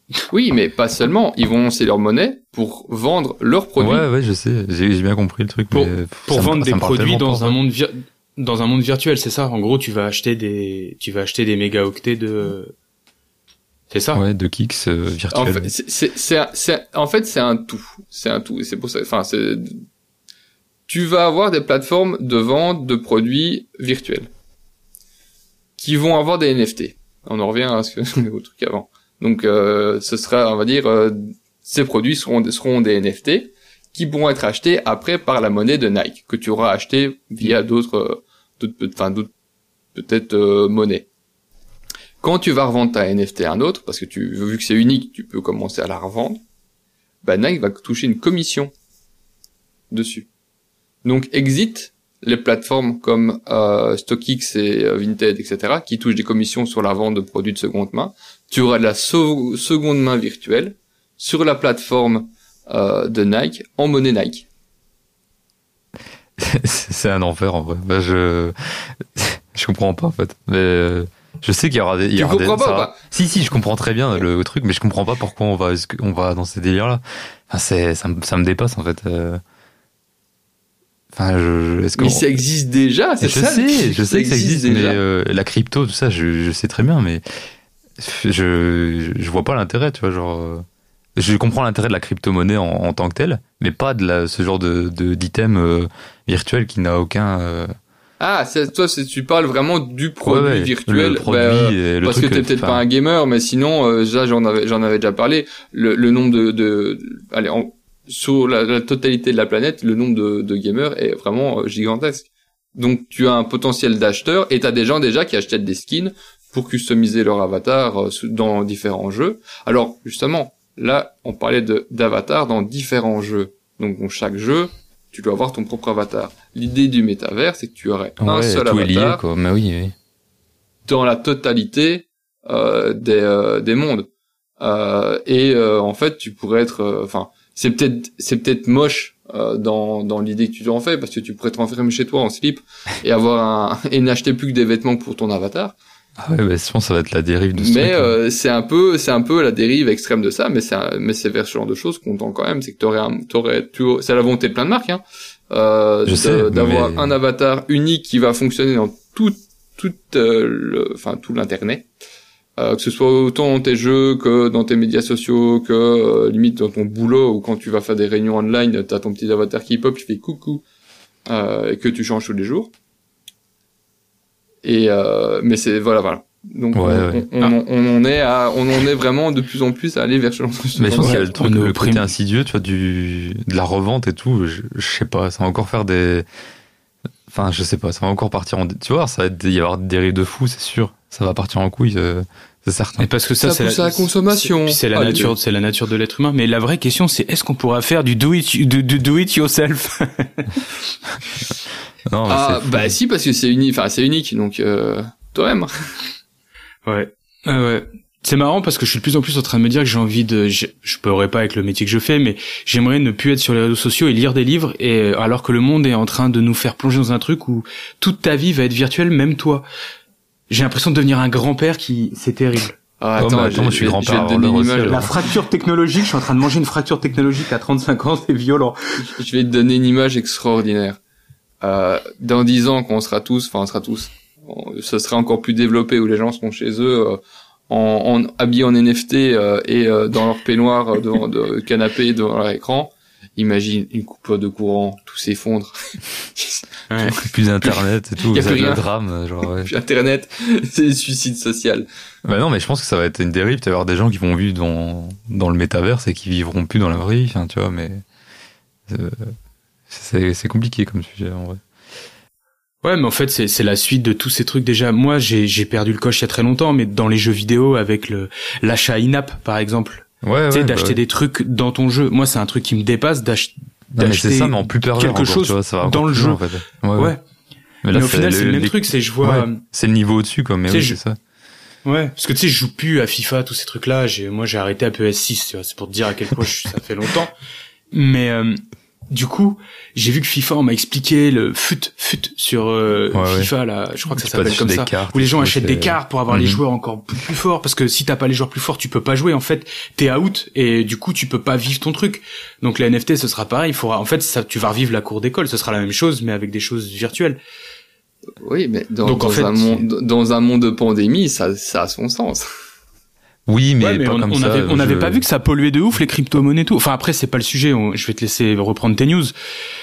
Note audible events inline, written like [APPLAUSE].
[LAUGHS] Oui, mais pas seulement. Ils vont lancer leur monnaie pour vendre leurs produits. ouais, ouais, je sais. J'ai, j'ai bien compris le truc. Pour- mais Pour me- vendre des produits dans pas. un monde dans un monde virtuel, c'est ça. En gros, tu vas acheter des, tu vas acheter des mégaoctets de. C'est ça. Ouais, de kicks euh, En virtuels. fait, c'est, en fait, c'est un tout. C'est un tout. Et c'est pour ça, enfin, c'est, tu vas avoir des plateformes de vente de produits virtuels qui vont avoir des NFT. On en revient à ce que, au truc avant. Donc, euh, ce sera, on va dire, euh, ces produits seront, des- seront des NFT qui pourront être achetés après par la monnaie de Nike que tu auras acheté via d'autres, euh, d'autres, peut-être euh, monnaies. Quand tu vas revendre ta NFT à un autre, parce que tu, vu que c'est unique, tu peux commencer à la revendre, bah Nike va toucher une commission dessus. Donc exit les plateformes comme euh, StockX et euh, Vinted, etc., qui touchent des commissions sur la vente de produits de seconde main. Tu auras de la seconde main virtuelle sur la plateforme euh, de Nike en monnaie Nike. C'est un enfer en vrai. Bah, je je comprends pas en fait. Mais euh, je sais qu'il y aura des. il y Tu des- comprends pas ça ou va- pas? Si si, je comprends très bien le truc, mais je comprends pas pourquoi on va on va dans ces délires là. Enfin, c'est ça, me- ça me dépasse en fait. euh. Enfin, je, je- est-ce Mais ça existe déjà, c'est je ça. le sais, je sais que ça existe, mais déjà. euh, la crypto, tout ça, je, je sais très bien, mais je, je vois pas l'intérêt, tu vois, genre. Je comprends l'intérêt de la crypto-monnaie en, en tant que telle, mais pas de la, ce genre de de- d'item euh, virtuel qui n'a aucun. euh, Ah, c'est- toi, tu parles vraiment du produit ouais, ouais, virtuel. le produit, bah, et le parce truc, que t'es euh, peut-être pas un gamer, mais sinon, euh, ça, j'en avais, j'en avais déjà parlé. Le, le nombre de, de, allez, en- sur la, la totalité de la planète, le nombre de, de gamers est vraiment euh, gigantesque. Donc, tu as un potentiel d'acheteur et t'as des gens déjà qui achètent des skins pour customiser leur avatar euh, dans différents jeux. Alors, justement, là, on parlait d'avatar dans différents jeux. Donc, dans chaque jeu, tu dois avoir ton propre avatar. L'idée du métavers, c'est que tu aurais un seul tout est lié, avatar quoi. Mais oui, oui. dans la totalité euh, des, euh, des mondes. Euh, et euh, en fait, tu pourrais être, enfin, c'est peut-être c'est peut-être moche euh, dans dans l'idée que tu en fais parce que tu pourrais te renfermer chez toi en slip et avoir un [LAUGHS] et n'acheter plus que des vêtements pour ton avatar. Ah ouais, bah, je pense que ça va être la dérive de ce Mais hein. euh, c'est un peu c'est un peu la dérive extrême de ça, mais c'est mais c'est vers ce genre de choses qu'on tend quand même, c'est que t'aurais un t'aurais tu c'est la volonté de plein de marques, hein, euh, Je de- sais, d'avoir mais- un avatar unique qui va fonctionner dans tout tout euh, le enfin tout l'internet. Euh, que ce soit autant dans tes jeux que dans tes médias sociaux, que euh, limite dans ton boulot ou quand tu vas faire des réunions online, t'as ton petit avatar qui pop, tu fais coucou euh, et que tu changes tous les jours. Et euh, mais c'est voilà voilà. Donc Ouais, on, ouais. on, on- on en est à on en est vraiment de plus en plus à aller vers ce genre de choses. Mais je pense qu'il y a le truc, le côté prime. insidieux, tu vois, du, de la revente et tout. Je, je sais pas, ça va encore faire des. Enfin, je sais pas, ça va encore partir en. Tu vois, ça va être- y avoir des dérives de fous, c'est sûr. Ça va partir en couille, euh, c'est certain. Et parce que ça, Ça c'est à la consommation. c'est- la Allez. nature, c'est la nature de l'être humain. Mais la vraie question, c'est est-ce qu'on pourra faire du do it, du, du do it yourself? [LAUGHS] Non, mais Ah bah si parce que c'est unique, enfin c'est unique donc euh, toi-même. Ouais. Ah ouais. C'est marrant parce que je suis de plus en plus en train de me dire que j'ai envie de, je, je pourrais pas avec le métier que je fais, mais j'aimerais ne plus être sur les réseaux sociaux et lire des livres et alors que le monde est en train de nous faire plonger dans un truc où toute ta vie va être virtuelle, même toi. J'ai l'impression de devenir un grand-père qui, c'est terrible. Ah, Oh, mais attends, je, suis grand-père je vais te avant donner l'heure une aussi, image. alors. La fracture technologique, je suis en train de manger une fracture technologique à 35 ans, c'est violent. Je vais te donner une image extraordinaire. Euh, dans dix ans, quand on sera tous, enfin on sera tous, on- ce sera encore plus développé où les gens seront chez eux euh, en, en habillés en NFT euh, et euh, dans leur peignoir euh, devant de canapé devant leur écran. Imagine une coupure de courant, tout s'effondre. [LAUGHS] Ouais. [LAUGHS] plus d'internet et tout, Y a plus le rien. drame, euh, genre. Ouais. Puis Internet, [LAUGHS] c'est le suicide social. Bah non, mais je pense que ça va être une dérive. Tu vas avoir des gens qui vont vivre dans, dans le métaverse et qui vivront plus dans la vraie vie, tu vois, mais. euh, c'est c'est compliqué comme sujet, en vrai. Ouais, mais en fait, c'est c'est la suite de tous ces trucs. Déjà, moi, j'ai j'ai perdu le coche il y a très longtemps, mais dans les jeux vidéo, avec le l'achat in-app, par exemple, Ouais, tu sais, ouais, bah d'acheter ouais. des trucs dans ton jeu. Moi, c'est un truc qui me dépasse d'acheter. c'est ça, mais en plus pervers quelque encore, chose tu vois, ça va dans le jeu. en fait. Ouais, Ouais. ouais. Mais, là, au final, c'est le même les- truc. C'est je vois. Ouais. C'est le niveau au-dessus, quoi, mais oui, je- c'est ça. Ouais, parce que tu sais, je joue plus à FIFA, tous ces trucs-là. J'ai, moi, j'ai arrêté à PS6, tu vois. C'est pour te dire à quel point je- ça fait longtemps. [LAUGHS] Mais euh, du coup, j'ai vu que FIFA, on m'a expliqué le fut fut sur euh, Ouais. FIFA là. Je crois que ça s'appelle comme des ça. cartes, où les gens achètent des cartes pour avoir les Mhm. joueurs encore plus, plus forts. Parce que si t'as pas les joueurs plus forts, tu peux pas jouer. En fait, t'es out et du coup, tu peux pas vivre ton truc. Donc la NFT, ce sera pareil. Il faudra, en fait, ça, tu vas revivre la cour d'école. Ce sera la même chose, mais avec des choses virtuelles. Oui, mais dans, Donc, en dans fait, un monde, dans un monde de pandémie, ça, ça a son sens. Oui, mais, Ouais, mais pas on comme on ça. avait, on je- avait pas vu que ça polluait de ouf les crypto-monnaies et tout. Enfin après c'est pas le sujet, je vais te laisser reprendre tes news.